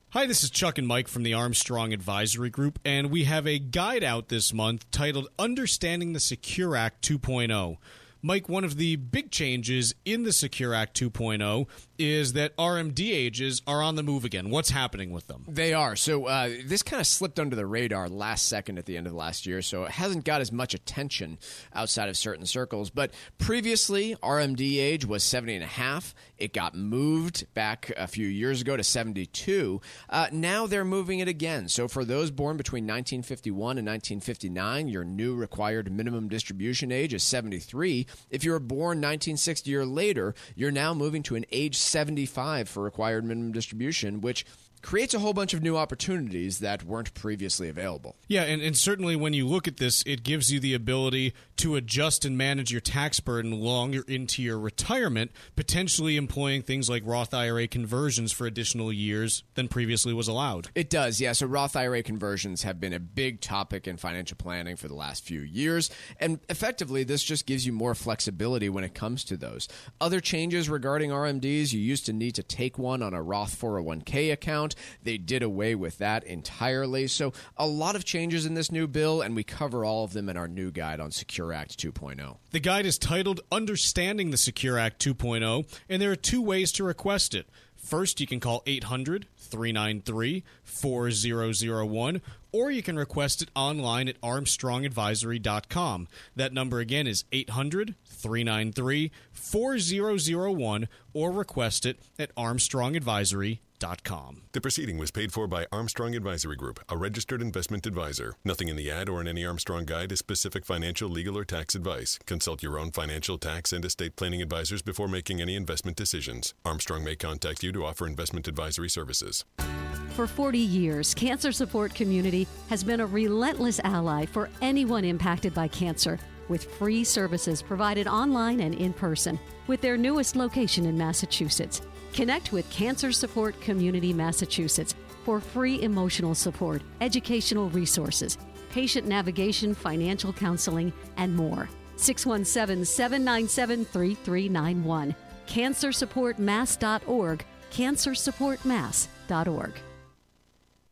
Hi, this is Chuck and Mike from the Armstrong Advisory Group, and we have a guide out this month titled Understanding the Secure Act 2.0. Mike, one of the big changes in the Secure Act 2.0 is that RMD ages are on the move again. What's happening with them? They are. So uh, this kind of slipped under the radar last second at the end of last year, so it hasn't got as much attention outside of certain circles. But previously, RMD age was 70 and a half. It got moved back a few years ago to 72. Uh, now they're moving it again. So for those born between 1951 and 1959, your new required minimum distribution age is 73. If you were born 1960 or later, you're now moving to an age 75 for required minimum distribution, which creates a whole bunch of new opportunities that weren't previously available. Yeah, and, and certainly when you look at this, it gives you the ability to adjust and manage your tax burden longer into your retirement, potentially employing things like Roth IRA conversions for additional years than previously was allowed. It does, yeah. So Roth IRA conversions have been a big topic in financial planning for the last few years, and effectively, this just gives you more flexibility when it comes to those. Other changes regarding RMDs, you used to need to take one on a Roth 401k account. They did away with that entirely. So, a lot of changes in this new bill, and we cover all of them in our new guide on Secure Act 2.0. The guide is titled Understanding the Secure Act 2.0, and there are two ways to request it. First, you can call 800 393 4001, or you can request it online at armstrongadvisory.com. That number again is 800 393 4001, or request it at armstrongadvisory.com. The proceeding was paid for by Armstrong Advisory Group, a registered investment advisor. Nothing in the ad or in any Armstrong guide is specific financial, legal, or tax advice. Consult your own financial, tax, and estate planning advisors before making any investment decisions. Armstrong may contact you to offer investment advisory services. For 40 years, Cancer Support Community has been a relentless ally for anyone impacted by cancer, with free services provided online and in person, with their newest location in Massachusetts. Connect with Cancer Support Community Massachusetts for free emotional support, educational resources, patient navigation, financial counseling, and more. 617 797 3391. CancerSupportMass.org. CancerSupportMass.org.